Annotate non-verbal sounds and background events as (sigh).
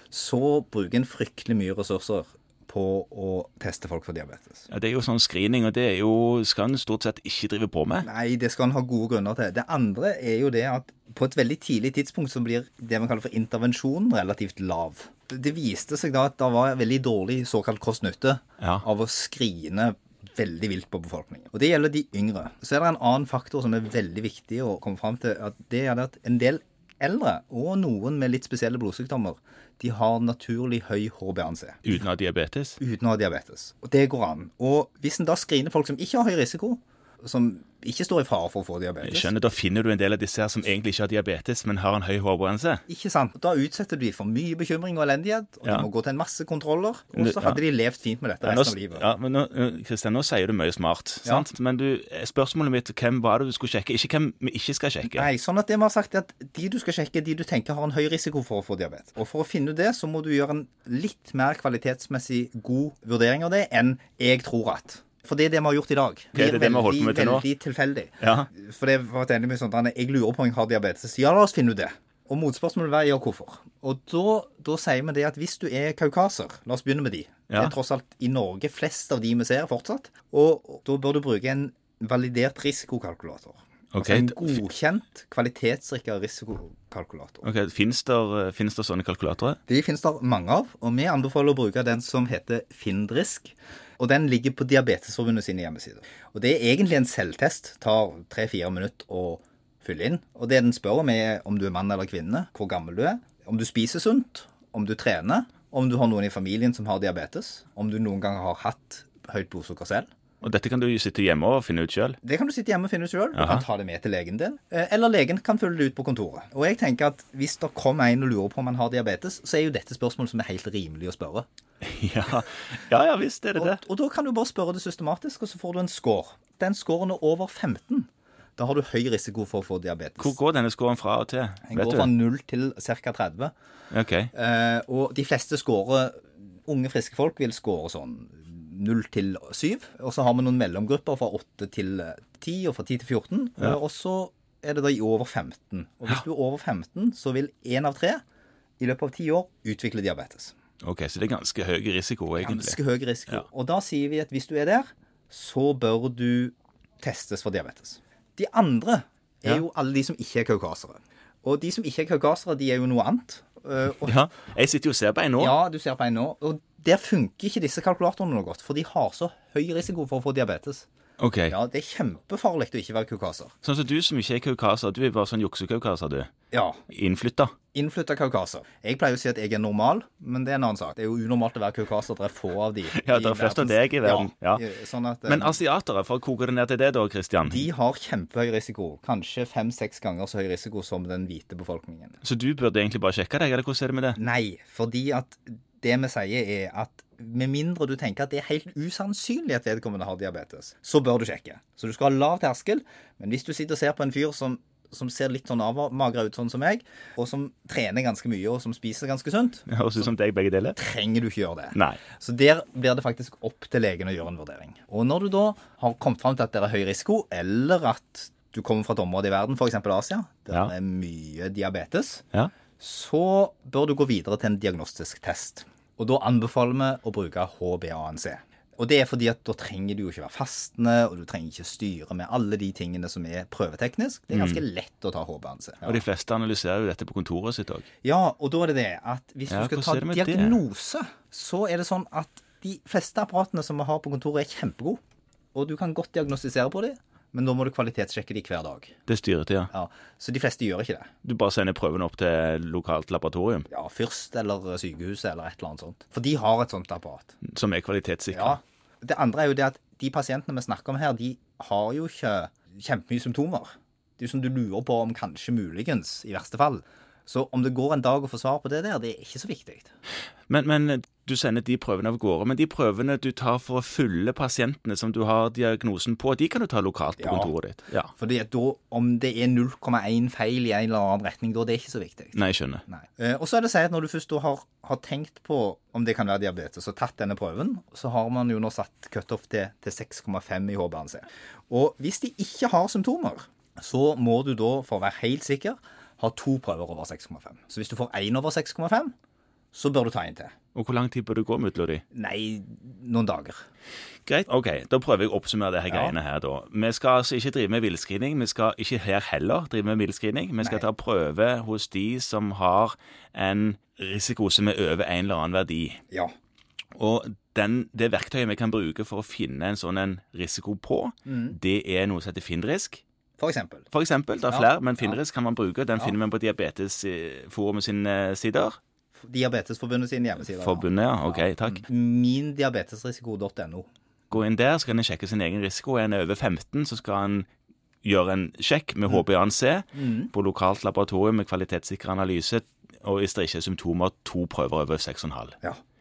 så bruker en fryktelig mye ressurser på å teste folk for diabetes. Ja, Det er jo sånn screening, og det er jo, skal en stort sett ikke drive på med. Nei, det skal en ha gode grunner til. Det andre er jo det at på et veldig tidlig tidspunkt så blir det man kaller for intervensjon relativt lav. Det viste seg da at det var veldig dårlig såkalt kost-nytte Ja. av å skrine veldig vilt på befolkningen. Og det gjelder de yngre. Så er det en annen faktor som er veldig viktig å komme fram til. at Det er det at en del eldre, og noen med litt spesielle blodsykdommer, de har naturlig høy HBNC Uten å ha diabetes. uten å ha diabetes. Og det går an. Og hvis en da screener folk som ikke har høy risiko, som ikke står i fare for å få Jeg diabetes skjønner, Da finner du en del av disse her som egentlig ikke har diabetes, men har en høy HbA1c. Ikke sant? Da utsetter du de for mye bekymring og elendighet, og Ja. de må gå til en masse kontroller, og Men det- så hadde de levd fint med dette Ja, nå, resten av livet. ja, men nå, nå- Kristian, nå sier du mye smart, sant? Men du, spørsmålet mitt hvem var det du skulle sjekke, ikke hvem vi ikke skal sjekke. Nei, sånn at det vi har sagt er at De du skal sjekke, er de du tenker har en høy risiko for å få diabetes. Og For å finne ut det, så må du gjøre en litt mer kvalitetsmessig god vurdering av det enn 'jeg tror at'. For det er det vi har gjort i dag. det er det vi har holdt på veldig, med til nå. veldig tilfeldig. Ja. For det var et enig med sånn, Anne, jeg lurer på om jeg har diabetes. Ja, la oss finne ut det. Og motspørsmålet var ja, hvorfor. Og da, da sier vi det at hvis du er kaukaser, la oss begynne med de. Det Ja. er tross alt i Norge flest av de vi ser fortsatt. Og og da bør du bruke en validert risikokalkulator. Ok, altså en d- godkjent, kvalitetsrikka risikokalkulator. Ok, Fins der, finnes der sånne kalkulatorer? De finnes det mange av, og vi anbefaler å bruke den som heter Findrisk. Og den ligger på Diabetesforbundet sine hjemmesider. Og det er egentlig en selvtest. Tar tre-fire minutter å fylle inn. Og det den spør om, er om du er mann eller kvinne, hvor gammel du er, om du spiser sunt, om du trener, om du har noen i familien som har diabetes, om du noen gang har hatt høyt blodsukker selv. Og Dette kan du jo sitte hjemme og finne ut sjøl. Det kan du sitte hjemme og finne ut sjøl. Du Aha. kan ta det med til legen din. eh, Eller legen kan følge det ut på kontoret. Og jeg tenker at Hvis det kom en og lurer på om han har diabetes, så er jo dette spørsmålet som er helt rimelig å spørre. (laughs) Ja. ja ja visst er det det. Og, og da kan du bare spørre det systematisk, og så får du en score. Den scoren er over 15. Da har du høy risiko for å få diabetes. Hvor går denne skåren fra og til? Den går fra 0 til ca. 30. Ok, Eh, og de fleste scorer Unge, friske folk vil score sånn 0 til 7. Og så har vi noen mellomgrupper fra 8 til eh, 10, og fra 10 til 14. eh, Og så er det da i over 15. Og hvis du er over 15, så vil én av tre i løpet av ti år utvikle diabetes. ok, Så det er ganske høy risiko, egentlig. Ganske høy risiko. Og da sier vi at hvis du er der, så bør du testes for diabetes. De andre er Ja. jo alle de som ikke er kaukasere. Og de som ikke er kaukasere, de er jo noe annet. Eh, Og Ja, Jeg sitter jo og ser på en nå. ja, du ser på en nå. Og der funker ikke disse kalkulatorene noe godt, for de har så høy risiko for å få diabetes. Ok, Ja, det er kjempefarlig å ikke være kaukaser. Sånn som du som ikke er kaukaser, du er bare sånn juksekaukaser, du. Ja. Innflytta. Innflytta kaukaser. Jeg pleier å si at jeg er normal, men det er en annen sak. Det er jo unormalt å være kaukaser. Det er få av de. Ja, i det er flest av verdens- deg i verden. Ja. i- Sånn at eh, Men asiatere, for å koke det ned til det da, Kristian. de har kjempehøy risiko. Kanskje fem-seks ganger så høy risiko som den hvite befolkningen. Så du burde egentlig bare sjekke deg, eller hvordan er det med det? Nei, fordi at det vi sier er at med mindre du tenker at det er helt usannsynlig at vedkommende har diabetes, så bør du sjekke. Så du skal ha lav terskel, men hvis du sitter og ser på en fyr som, som ser litt sånn avmagra ut, sånn som meg, og som trener ganske mye og som spiser ganske sunt, Det Høres ut som deg, begge deler. trenger du ikke gjøre det. Nei. Så der blir det faktisk opp til legen å gjøre en vurdering. Og når du da har kommet fram til at det er høy risiko, eller at du kommer fra et område i verden, f.eks. Asia, der Ja. det er mye diabetes, Ja. så bør du gå videre til en diagnostisk test. Og da anbefaler vi å bruke HBANC. Og det er fordi at da trenger du jo ikke være fastende, og du trenger ikke styre med alle de tingene som er prøveteknisk. Det er ganske lett å ta HBANC. Mm. Og de fleste analyserer jo dette på kontoret sitt òg. Ja, og da er det det at hvis Ja, du hvordan skal er det ta med det? diagnose, så er det sånn at de fleste apparatene som vi har på kontoret, er kjempegode. Og du kan godt diagnostisere på dem, men da må du kvalitetssjekke dem hver dag. Det styrer til, ja. Ja, så de fleste gjør ikke det. Du bare sender prøven opp til lokalt laboratorium, Ja, Fyrst eller sykehuset eller et eller annet sånt. For de har et sånt apparat. som er kvalitetssikra. Ja. Det andre er jo det at de pasientene vi snakker om her, de har jo ikke kjempemye symptomer. Det er jo som du lurer på om kanskje muligens, i verste fall. Så om det går en dag å få svar på det der, det er ikke så viktig. Men, men du sender de prøvene av gårde. Men de prøvene du tar for å fylle pasientene som du har diagnosen på, de kan du ta lokalt på Ja. kontoret ditt? Ja. Fordi at da, om det er 0,1 feil i en eller annen retning, da det er ikke så viktig. Nei, jeg skjønner. Nei. Eh, Og så er det å si at når du først da har, har tenkt på om det kan være diabetes, og tatt denne prøven, så har man jo nå satt cutoff til, til 6,5 i HbA1c. Og hvis de ikke har symptomer, så må du da, for å være helt sikker, ha to prøver over 6,5. Så hvis du får én over 6,5, så bør du ta en til. Og hvor lang tid bør det gå med utlodi? Nei, noen dager. Greit. OK, da prøver jeg å oppsummere det her greiene her, da. Vi skal altså ikke drive med villscreening. Vi skal ikke her heller drive med villscreening. Vi skal Nei. ta prøve hos de som har en risiko som er over en eller annen verdi. Ja. Og den, det verktøyet vi kan bruke for å finne en sånn en risiko på, Mm. det er noe som heter Findrisk. For eksempel. For eksempel, det er Ja, flere, men Findrisk kan man bruke. Den finner man på Diabetesforumet sine eh, sider. Diabetesforbundet sine hjemmesider. ja. Mm. Forbundet, ja. Ok, takk. Mindiabetesrisiko.no. Gå inn der, så kan en sjekke sin egen risiko. Er en over 15, så skal en gjøre en sjekk Mm. med HBA1C på lokalt laboratorium med kvalitetssikra analyse. Og hvis det ikke er symptomer, to prøver over 6,5. Ja.